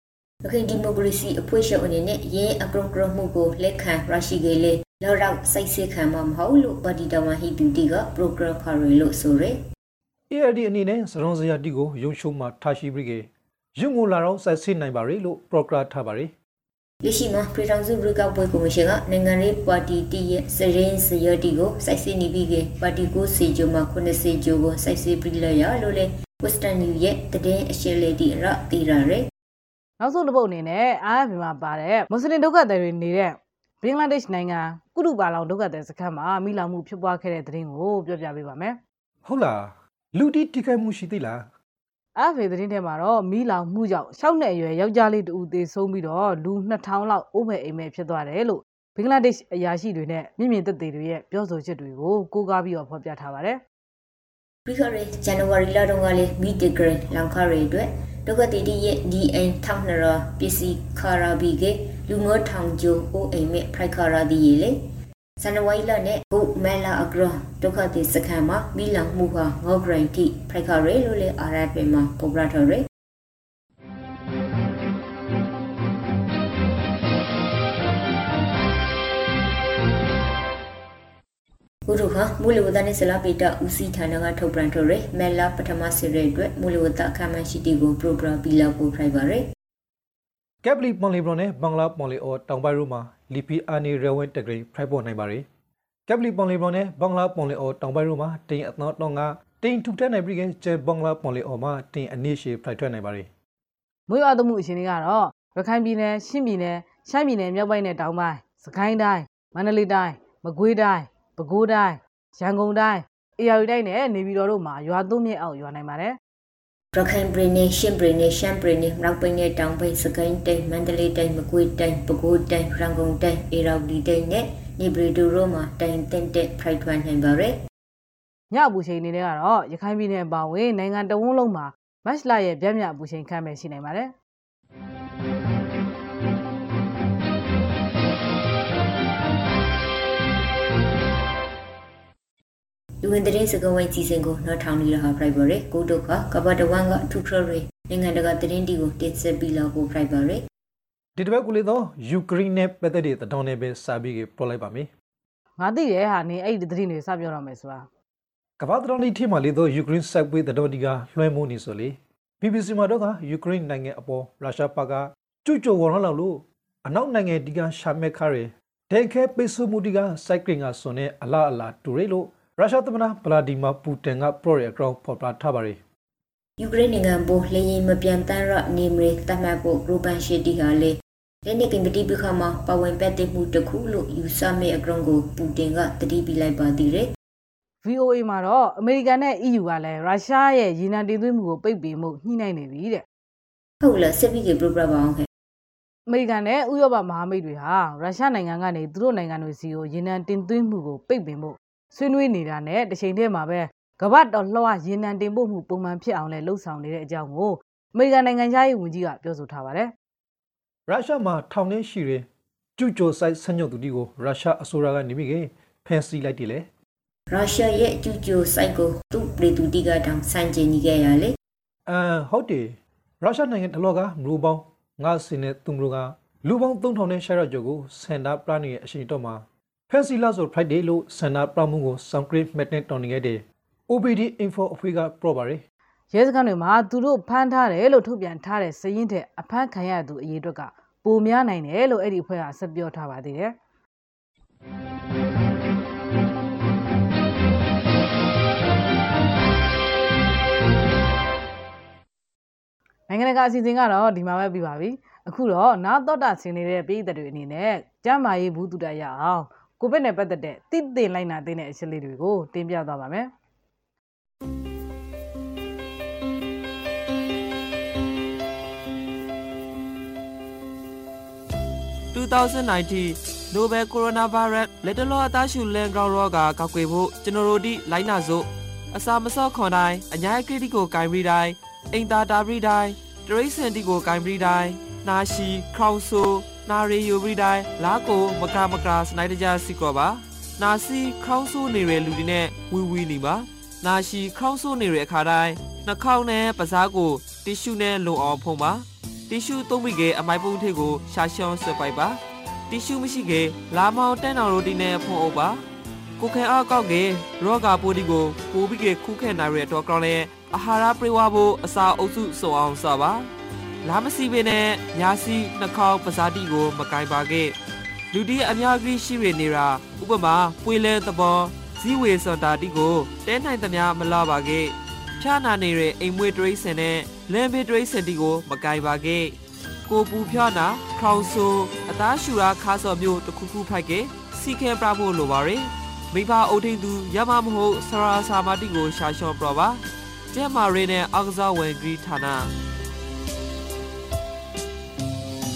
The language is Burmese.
ရခိုင်ဒီမိုကရေစီအဖွဲ့ချုပ်အနေနဲ့ရင်းအကရုံကရုံမှုကိုလက်ခံရရှိခဲ့လေ လောက်တော့စိတ်စစ်ခံမှာမဟုတ်လို့ပါတီတော်မှာဟီတူတီက program ခါရလို့ဆိုရယ် ARD အနေနဲ့စရွန်စရာတီကိုရုံရှုံးမှာထားရှိပြီးကရုံငိုလာတော့ဆက်စစ်နိုင်ပါရယ်လို့ program ထားပါရယ်ရရှိမှာပြည်ထောင်စုရေကောက်ပွဲကော်မရှင်ကနိုင်ငံရေးပါတီတီရဲ့စရင်စရတီကိုစိုက်စစ်နေပြီးကပါတီကိုစီဂျိုမှာ90ဂျိုကိုစိုက်စစ်ပြီးလာရလို့လေ Western New ရဲ့တည်င်းအရှင်းလေးတီရတီရရယ်။နောက်ဆုံးတစ်ပုတ်အနေနဲ့ IFB မှာပါတဲ့မွတ်စလင်ဒုက္ခသည်တွေနေတဲ့ ဘင်္ဂလားဒေ့ရှ်နိုင်ငံကုတုပါလောင်ဒုက္ခသည်စခန်းမှာမိလောင်မှုဖြစ်ပွားခဲ့တဲ့သတင်းကိုပြောပြပေးပါမယ်ဟုတ်လားလူတီတိခိုက်မှုရှိသေးလား။ IFB သတင်းထဲမှာတော့မိလောင်မှုကြောင့်ရှောက်နဲ့အရွယ်ယောက်ျားလေးတူသေဆုံးပြီးတော့လူ2000လောက်အိုးမဲ့အိမ်မဲ့ဖြစ်သွားတယ်လို့ဘင်္ဂလားဒေ့ရှ်အရာရှိတွေနဲ့မြင့်မြင့်သက်သေတွေရဲ့ပြောဆိုချက်တွေကိုကိုးကားပြီးတော့ဖော်ပြထားပါတယ်။ပြီးခရဲဇန်နဝါရီလတုန်းကလေမီတဂရန်လောင်ခရဲအတွက်ဒုက္ခတီတီရဲ့ DN ထောင်းနရပစ္စည်းခါရာဘီက လူငေါထောင်ကျိုအိုအိမ်မဲ့ဖရိုက်ခါရာဒီရေလေဇန်နဝါရီလနဲ့ဘုမဲလာအကရဒုက္ခတီစခန်းမှာမိလောင်မှုဟာငေါဂရန်တီဖရိုက်ခါရဲလို့လေအာရတ်ပဲမှာပုံပြထားရဲဘုရုခမူလဝဒနဲ့ဆလာပေတာဦးစီးဌာနကထုတ်ပြန်ထုတ်ရဲမဲလာပထမစီရဲအတွက်မူလဝဒအခမ်းမရှိတီကိုပရိုဂရမ်ပြီးလောက်ပို့ဖိုက်ပါရဲ ကက်ပလီပွန်လီဘရွန်နဲ့ဘင်္ဂလားပွန်လီအော်တောင်ပိုင်းရိုးမှာလီပီအာနီရဲဝဲတဂရိဖိုက်ပေါ်နိုင်ပါရယ်ကက်ပလီပွန်လီဘရွန်နဲ့ဘင်္ဂလားပွန်လီအော်တောင်ပိုင်းရိုးမှာတင်အသောတော့ကတင်ထူထက်နိုင်ပြီးကကျဲဘင်္ဂလားပွန်လီအော်မှာတင်အနည်းရှိဖိုက်ထွက်နိုင်ပါရယ်မွေးဝါသမှုအရှင်တွေကတော့ရခိုင်ပြည်နယ်ရှမ်းပြည်နယ်ရှမ်းပြည်နယ်မြောက်ပိုင်းနဲ့တောင်ပိုင်းစကိုင်းတိုင်းမန္တလေးတိုင်းမကွေးတိုင်းပဲခူးတိုင်းရန်ကုန်တိုင်းအေရရီတိုင်းနဲ့နေပြည်တော်တို့မှာရွာသွန်းမြင့်အောင်ရွာနိုင်ပါတယ် ရခိုင်ပြည်နယ်ရှမ်းပြည်နယ်ရှမ်းပြည်နယ်မြောက်ပိုင်းနဲ့တောင်ပိုင်းစကိုင်းတိုင်းမန္တလေးတိုင်းမကွေးတိုင်းပဲခူးတိုင်းရန်ကုန်တိုင်းအေရောက်ဒီတိုင်းနဲ့နေပြည်တော်တို့မှာတိုင်တင်တဲ့ pride ထွန်းနိုင်ပါရယ်ညအပူချိန်အနေနဲ့ကတော့ရခိုင်ပြည်နယ်အပါအဝင်နိုင်ငံတဝန်းလုံးမှာမတ်လရဲ့ပြည့်မြတ်အပူချိန်ခန့်မဲ့ရှိနိုင်ပါတယ် လူဝင်တဲ့စကဝိုင်းစီစဉ်ကိုနောက်ထောင်နေတာဟာ pride ပါရယ်ကိုတို့ကကဘာတဝန်ကထူထရရနိုင်ငံတကာသတင်းတီကိုတင်ဆက်ပြီးလောက်ကို pride ပါရယ်ဒီတစ်ပတ်ကိုလေတော့ယူကရိန်းနဲ့ပတ်သက်တဲ့တတော်နဲ့ပဲစာပြီးကပေါ်လိုက်ပါမယ်ငါသိတယ်ဟာနေအဲ့ဒီသတင်းတွေစပြောတော့မယ်ဆိုတာကမ္ဘာတတော်နေ့ထိမှလေတော့ယူကရိန်းစိုက်ပွေးတတော်ဒီကလွှဲမိုးနေဆိုလေ BBC မှာတော့ကယူကရိန်းနိုင်ငံအပေါ်ရုရှားဘက်ကကျူးကျော်ဝေါ်လောက်လို့အနောက်နိုင်ငံဒီကရှာမက်ခါရဲဒန်ခဲပိစုမှုဒီကစိုက်ကရင်ကဆွန်နဲ့အလားအလားတူရဲလို့ ရုရှားသမ္မတဗလာဒီမာပူတင်ကပရော့ရဲ့အကောင့်ဖော်ပြထားပါတယ်ယူကရိန်းနိုင်ငံပေါ်လေရင်မပြန်တမ်းရနေမရတတ်မှတ်ဖို့ဂရူပန်ရှီတီဟာလေလက်နက်ကင်ပတိပခါမှာပဝင်ပတ်တဲ့မှုတစ်ခုလို့ယူဆမဲ့အကြောင်းကိုပူတင်ကတတိပြလိုက်ပါသေးတယ် VOA မှာတော့အမေရိကန်နဲ့ EU ကလည်းရုရှားရဲ့ရေနံတင်သွင်းမှုကိုပိတ်ပင်မှုညှိနှိုင်းနေပြီတဲ့ဟုတ်လားစစ်ပြီးကပရိုဂရမ်အောင်ခဲ့အမေရိကန်နဲ့ဥရောပမဟာမိတ်တွေဟာရုရှားနိုင်ငံကနေသူတို့နိုင်ငံတွေစီကိုရေနံတင်သွင်းမှုကိုပိတ်ပင်ဖို့ ဆွေးနွေးနေတာနဲ့တစ်ချိန်တည်းမှာပဲကမ္ဘာတော်လှော်ရေနံတင်ပို့မှုပုံမှန်ဖြစ်အောင်လဲလှုံ့ဆော်နေတဲ့အကြောင်းကိုအမေရိကန်နိုင်ငံသားရေးဝန်ကြီးကပြောဆိုထားပါတယ်ရုရှားမှာထောင်ထဲရှိတဲ့ကျူးကျော်ဆိုင်ဆန့်ကျင်သူတွေကိုရုရှားအစိုးရကနေမိခင်ဖန်ဆီးလိုက်တယ်လေရုရှားရဲ့အကျူကျိုစိုက်ကိုသူ့ပြည်သူတိကတောင်စန့်ကျင်နေကြရလေအမ်ဟုတ်တယ်ရုရှားနိုင်ငံတလောကမလူပေါင်းငါးစင်နဲ့သူမျိုးကလူပေါင်း3000နဲ့ရှာရကျော်ကိုစန်တာပရနေရဲ့အရှိန်တော့မှာ ဖန်စီလာဆို Friday လို့စန်တာပရမှုကိုစောင့်ကရစ်မက်နဲ့တော်နေခဲ့တဲ့ OBD info အဖွေးကပရော့ပါရယ်ရဲစခန်းတွေမှာသူတို့ဖမ်းထားတယ်လို့ထုတ်ပြန်ထားတဲ့စည်ရင်းတဲ့အဖမ်းခံရသူအရေးအတွက်ကပိုများနိုင်တယ်လို့အဲ့ဒီအဖွဲ့ကဆက်ပြောထားပါသေးတယ်နိုင်ငံတကာအစီအစဉ်ကတော့ဒီမှာပဲပြီးပါပြီအခုတော့နားတော့တာဆင်နေတဲ့ပြည်သက်တွေအနေနဲ့ကျမ်းမာရေးဘူးတူတရရအောင် ကိုဗစ်နဲ့ပတ်သက်တဲ့တိတိလိုက်နာသိတဲ့အချက်လေးတွေကိုတင်ပြသွားပါမယ်2019 Nobel Coronavirus လက်တလောအသားရှူလန်ဂရောင်းရောဂါကောက်ွယ်ဖို့ကျွန်တော်တို့ဒီလိုက်နာစို့အစာမစော့ခွန်တိုင်းအညာကရတီကိုဂိုင်ပြီးတိုင်းအိမ်သာတာပြီးတိုင်းတရိတ်စင်တီကိုဂိုင်ပြီးတိုင်းနာရှိခေါင်ဆူ နာရီယိုပြီးတိုင်းလာကိုမကမကစနိုက်တကြစီကောပါနာစီခေါင်းဆူနေတဲ့လူတွေနဲ့ဝီဝီနေပါနာရှိခေါင်းဆူနေတဲ့အခါတိုင်းနှာခေါင်းနဲ့ပစားကိုတီရှူနဲ့လုံအောင်ဖုံးပါတီရှူသုံးပြီးကအမိုက်ပုံးထိပ်ကိုရှာရှောင်းဆွဲပိုက်ပါတီရှူမရှိကေလာမောင်တန်းတော်ရိုတီနဲ့ဖုံးအုပ်ပါကိုခဲအားကောက်ကေရောဂါပိုးဒီကိုပိုးပြီးကေခုခဲနိုင်ရတော့ကောင်းလဲအာဟာရပြေဝဖို့အစာအုပ်စုစုံအောင်စပါ လာမစီပင်နဲ့ညာစီနှာခေါင်းပဇာတိကို မကင်ပါကေလူတီအများကြီးရှိရနေတာဥပမာပွေလဲသဘောဇီဝေစန်တာတီကိုတဲနိုင်သမျှမလာပါကေဖြာနာနေတဲ့အိမ်မွေးတရိတ်စင်နဲ့လမ်းဘေးတရိတ်စင်တီကို မကင်ပါကေကိုပူဖြားနာခေါင်ဆူအသားရှူရာခါစော်မျိုးတစ်ခုခုဖိုက်ကစီခဲပြဖို့လိုပါရယ်မိဘအုပ်ထိန်သူရမမဟုတ်ဆရာစာမတိကိုရှာရှော့ပြပါကျဲမာရီနဲ့အောက်ကစားဝင်ဂရီဌာန